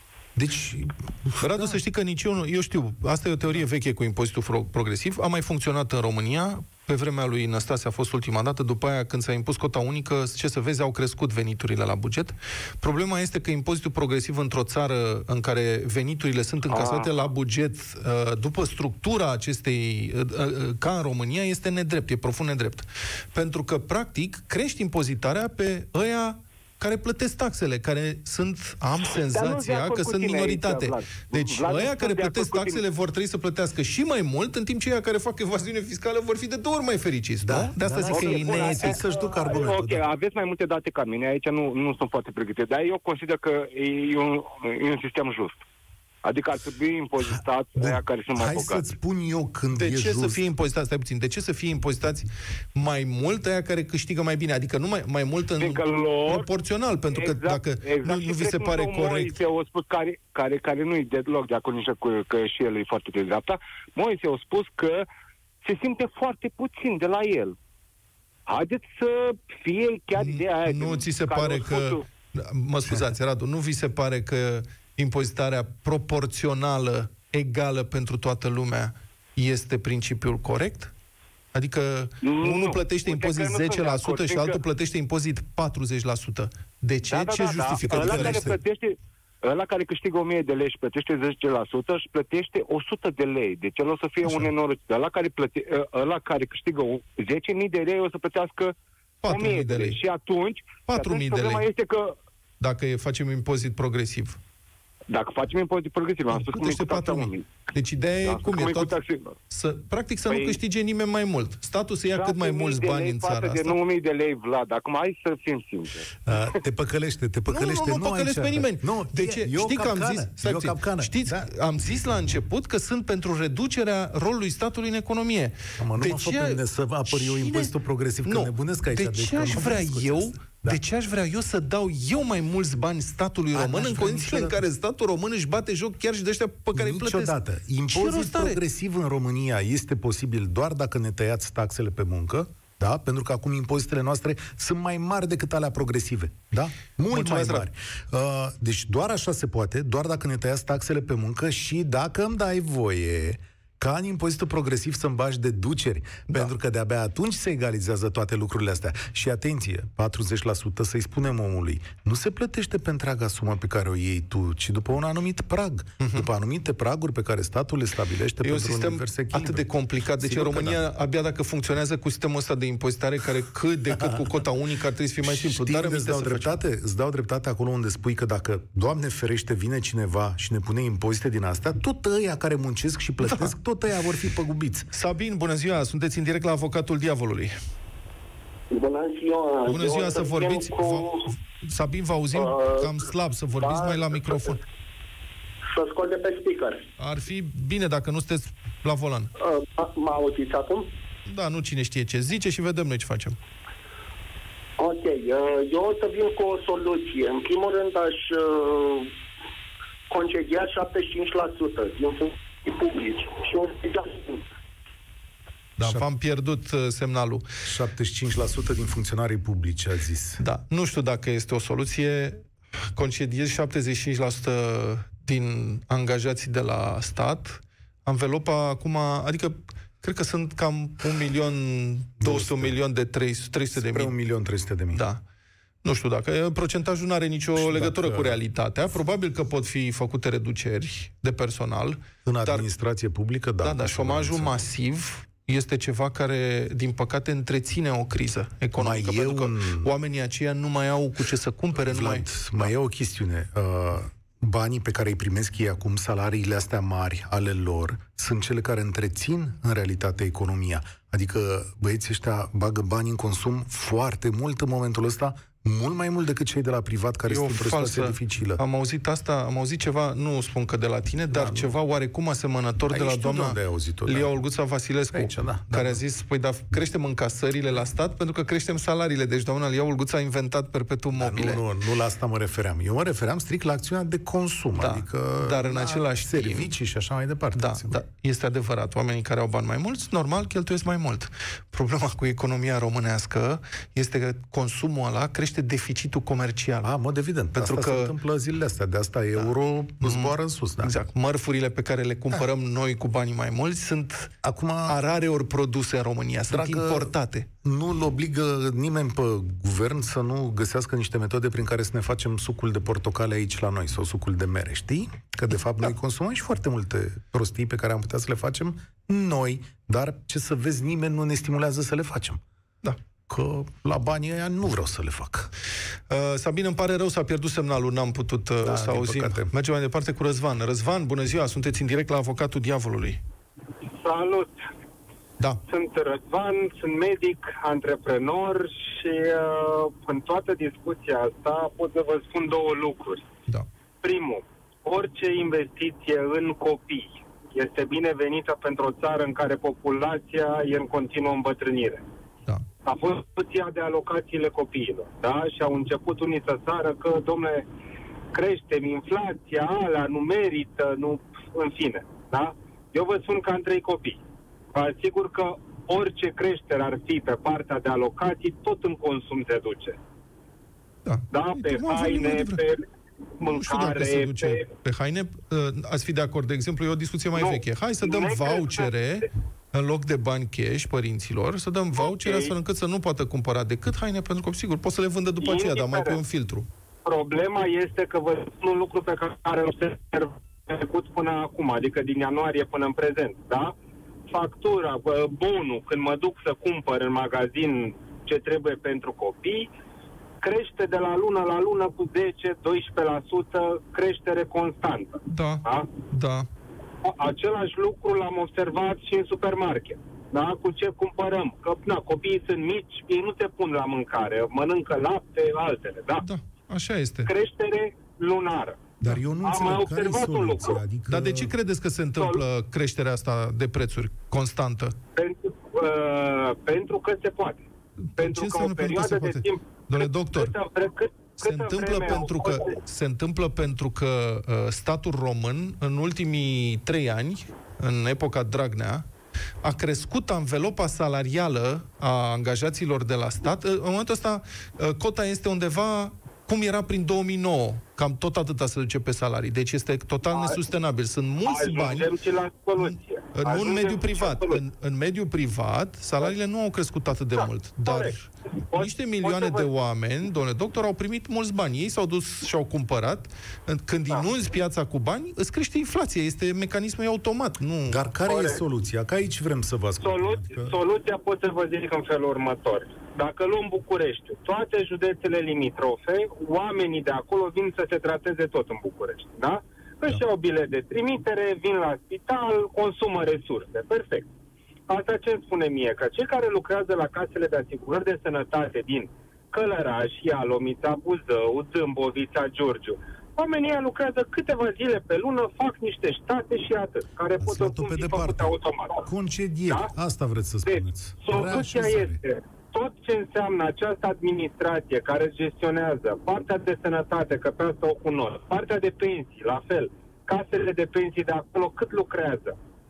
Deci, Radu, Da. să știi că nici eu nu... Eu știu, asta e o teorie veche cu impozitul fro- progresiv. A mai funcționat în România. Pe vremea lui Năstase a fost ultima dată. După aia, când s-a impus cota unică, ce să vezi, au crescut veniturile la buget. Problema este că impozitul progresiv într-o țară în care veniturile sunt încasate Ah. la buget uh, după structura acestei, uh, uh, ca în România, este nedrept, e profund nedrept. Pentru că, practic, crești impozitarea pe ăia care plătesc taxele, care sunt, am de senzația acord că cu sunt tine aici, minoritate. Vlad. Deci, Vlad, nu ăia sunt care de acord plătesc cu tine. taxele vor trebui să plătească și mai mult, în timp ce ăia care fac evaziune fiscală vor fi de două ori mai fericiți, Da, da? De asta da, zic da, că ok, e bun, neetic. hai să-și duc argumentul, Ok, da. aveți mai multe date ca mine, aici nu, nu sunt foarte pregătite, dar eu consider că e un, e un sistem just. Adică ar trebui impozitați Bun. aia care sunt mai Hai bogați. să-ți spun eu când De e ce just. să fie impozitați, stai puțin, de ce să fie impozitați mai mult aia care câștigă mai bine? Adică nu mai, mai mult în Fiindcă lor- proporțional, pentru că dacă nu, nu și vi se cred că pare domnul corect... Moise a spus care, care, care nu-i deloc de acord nici cu că și el e foarte de dreapta. Moise a spus că se simte foarte puțin de la el. Haideți să fie chiar ideea aia. Nu de- ți se care pare a că... spus-o. Da, Mă scuzați, Radu, nu vi se pare că impozitarea proporțională, egală pentru toată lumea, este principiul corect? Adică Nu, unul nu. plătește Uite impozit că nu sunt de 10% acord, și fiindcă- altul plătește impozit 40%. De ce? Da, da, ce da, justifică da. Ăla care diferența? plătește, ăla care câștigă 1000 de lei și plătește 10% și plătește 100 de lei. Deci el o să fie Așa. un nenorocit. Ăla care, plăte, ăla care câștigă 10.000 de lei o să plătească 4.000 1000 de lei. Și atunci, 4.000 și atunci de problema lei. este că Dacă e- facem impozit progresiv. Dacă facem impozit progresiv, am spus cum e Plătește cu taxa 4.000. unii. Deci ideea e Am spus cum e cum e cu tot... taxa Să, practic să nu Păi- câștige nimeni mai mult. Statul să ia cât mai 6.000 mulți de bani lei în față țara de asta. 9.000 de lei, Vlad. Acum hai să fim sinceri. Uh, te păcălește, te păcălește. nu, nu, nu, păcălesc aici. pe nimeni. Nu, de e- ce? E o Știi că am capcană. zis, stai e o puțin. capcană. Știți, Da. am zis la început că sunt pentru reducerea rolului statului în economie. Mă, nu de mă fă pe mine să apăr eu impozitul progresiv, că nu. nebunesc aici, De deci ce că aș mă vrea discuți eu, asta. Da. de ce aș vrea eu să dau eu mai mulți bani statului A, român n-aș în vrea condițiile în niciodată. care statul român își bate joc chiar și de ăștia pe care îi plătesc? Niciodată. Ce Impozit rost are? progresiv în România este posibil doar dacă ne tăiați taxele pe muncă, da? Pentru că acum impozitele noastre sunt mai mari decât alea progresive. Da? Mult Mulțumesc, mai mari. Uh, deci doar așa se poate, doar dacă ne tăiați taxele pe muncă și dacă îmi dai voie ca în impozitul progresiv să-mi bagi deduceri, da. pentru că de-abia atunci se egalizează toate lucrurile astea. Și atenție, 40% să-i spunem omului, nu se plătește pe întreaga sumă pe care o iei tu, ci după un anumit prag, uh-huh. după anumite praguri pe care statul le stabilește Mhm. E un pentru un sistem univers echilibru. atât de complicat. Deci Sigur în că România, da. abia dacă funcționează cu sistemul ăsta de impozitare, care cât de cât cu cota unică ar trebui să fie mai simplu. Știi Dar unde îți dau aminte să facem. dreptate? Îți dau dreptate acolo unde spui că dacă, Doamne ferește, vine cineva și ne pune impozite din astea, tot ăia care muncesc și plătesc, da. Tot ăia vor fi păgubiți. Sabin, bună ziua! Sunteți în direct la Avocatul Diavolului. Bună ziua! Bună Eu ziua, o să vin vorbiți... Cu... Vă... Sabin, vă auzim Uh, cam slab, să vorbiți da, mai la microfon. Să scot de pe speaker. Ar fi bine dacă nu sunteți la volan. Uh, m- mă auziți acum? Da, nu cine știe ce zice și vedem noi ce facem. Ok. uh, eu o să vin cu o soluție. În primul rând aș uh, concedia 75% din funcții publici și un Da, v-am pierdut uh, semnalul. 75% din funcționarii publici, a zis. Da, nu știu dacă este o soluție. Concediez 75% din angajații de la stat. Anvelopa acum, adică cred că sunt cam 1 milion 200, 1 milion de 300, 300 de Spre mii. 1 milion 300 de mii. Da. Nu știu dacă procentajul nu are nicio știu legătură dacă- cu realitatea. Probabil că pot fi făcute reduceri de personal. În dar- administrație publică, da. Da, dar cu șomajul siguranță. masiv este ceva care, din păcate, întreține o criză economică. Mai e pentru că un- oamenii aceia nu mai au cu ce să cumpere. Nu mai... Vlad, mai e o chestiune. Uh, banii pe care îi primesc ei acum, salariile astea mari ale lor, sunt cele care întrețin în realitate economia. Adică băieții ăștia bagă bani în consum foarte mult în momentul ăsta, mult mai mult decât cei de la privat care E sunt o într-o situație falsă. dificilă. Am auzit asta, am auzit ceva, nu spun că de la tine, dar ceva oarecum asemănător Ai, de la știu de doamna unde ai auzit-o, Lia da. Olguța Vasilescu, Aici, da, da, care da. a zis, păi da, creștem încasările la stat pentru că creștem salariile. Deci doamna Lia Olguța a inventat perpetuum Dar mobile. Nu, nu, nu la asta mă refeream. Eu mă refeream strict la acțiunea de consum, Da, adică dar în la același timp- servicii și așa mai departe. Da, sigur. da, este adevărat. Oamenii care au bani mai mulți, normal, cheltuiesc mai mult. Problema cu economia românească este că consumul ăla crește deficitul comercial. A, în mod evident. Pentru Asta că- se întâmplă zilele astea. De asta euro zboară în sus. Da. Exact. Mărfurile pe care le cumpărăm noi cu banii mai mulți sunt Acum, a rare ori produse în România, sunt Dragă- importate. nu-l obligă nimeni pe guvern să nu găsească niște metode prin care să ne facem sucul de portocale aici la noi sau sucul de mere, știi? Că de fapt noi consumăm și foarte multe prostii pe care am putea să le facem noi, dar ce să vezi, nimeni nu ne stimulează să le facem. Da. Că la banii ăia nu vreau să le fac. Uh, Sabine, îmi pare rău, s-a pierdut semnalul, n-am putut uh, Da, să din auzim. păcate. Mergem mai departe cu Răzvan. Răzvan, bună ziua, sunteți în direct la Avocatul Diavolului. Salut! Da. Sunt Răzvan, sunt medic, antreprenor și uh, în toată discuția asta pot să vă spun două lucruri. Da. Primul, orice investiție în copii este binevenită pentru o țară în care populația e în continuă îmbătrânire. Da. A fost discuția de alocațiile copiilor, da? Și au început unii să sară că, domnule, creștem inflația, alea nu merită, nu, în fine, da? Eu vă spun că am trei copii. Vă asigur că orice creștere ar fi pe partea de alocații, tot în consum se duce. Da, Da? Uite, Pe cum am vorbit mai haine, devreme. pe Nu știu dacă se mâncare, duce pe... pe haine. Uh, Ați fi de acord, de exemplu, e o discuție mai Nu. veche. Hai să dăm Ne cred că- vouchere în loc de bani cash părinților, să dăm vouchere Ok. astfel încât să nu poată cumpăra decât haine, pentru că, sigur, pot să le vândă după aceea, dar mai pe un filtru. Problema este că vă spun un lucru pe care l observ trecut până acum, adică din ianuarie până în prezent, da? Factura, bă, bonul, când mă duc să cumpăr în magazin ce trebuie pentru copii, crește de la lună la lună cu 10-12% creștere constantă. Da, Da? da. Același lucru l-am observat și în supermarket. Da? Cu ce cumpărăm? Că na, copiii sunt mici, ei nu se pun la mâncare, mănâncă lapte, altele, da? Da, așa este. Creștere lunară. Dar eu nu Am mai înțeleg care e observat un soluția. lucru. Adică... Dar de ce credeți că se întâmplă creșterea asta de prețuri constantă? Pentru, uh, pentru că se poate. Pentru ce că o înseamnă pentru că se perioadă de poate? timp... Domnule cât- doctor, câtă vre- cât, Se câtă întâmplă, vreme pentru au că, fost- se întâmplă pentru că uh, statul român, în ultimii trei ani, în epoca Dragnea, a crescut anvelopa salarială a angajaților de la stat. Uh, În momentul ăsta, uh, cota este undeva cum era prin 2009. Cam tot atâta se duce pe salarii. Deci este total nesustenabil. Sunt mulți bani Ajungem și la soluție. în un Ajungem mediu și la privat. soluție. În, în mediu privat, salariile nu au crescut atât de Da, mult. Dar corect. Pot- niște pot milioane să vă- de oameni, domnule doctor, au primit mulți bani. Ei s-au dus și au cumpărat. În- Când Da. inunzi piața cu bani, îți crește inflația. Este mecanismul e automat. Nu... Dar care Corect. e soluția? Că aici vrem să vă ascultăm. Solu- Adică- Soluția pot să vă zic în felul următor. Dacă luăm București, toate județele limitrofe, oamenii de acolo vin să se trateze tot în București, da? Își iau bilet de trimitere, vin la spital, consumă resurse. Perfect. Asta ce îmi spune mie? Că cei care lucrează la casele de asigurări de sănătate din Călăraș, Ialomița, Buzău, Zâmbovița, Giurgiu, oamenii ăia lucrează câteva zile pe lună, fac niște state și atât, care Ați pot luat-o oricum pe fi departe. făcute automat. Concedieri. Da? Asta vreți să Deci, spuneți. soluția Reașezare. este, tot ce înseamnă această administrație care gestionează partea de sănătate, că pe asta o cunosc, partea de pensii, la fel, casele de pensii de acolo, cât lucrează.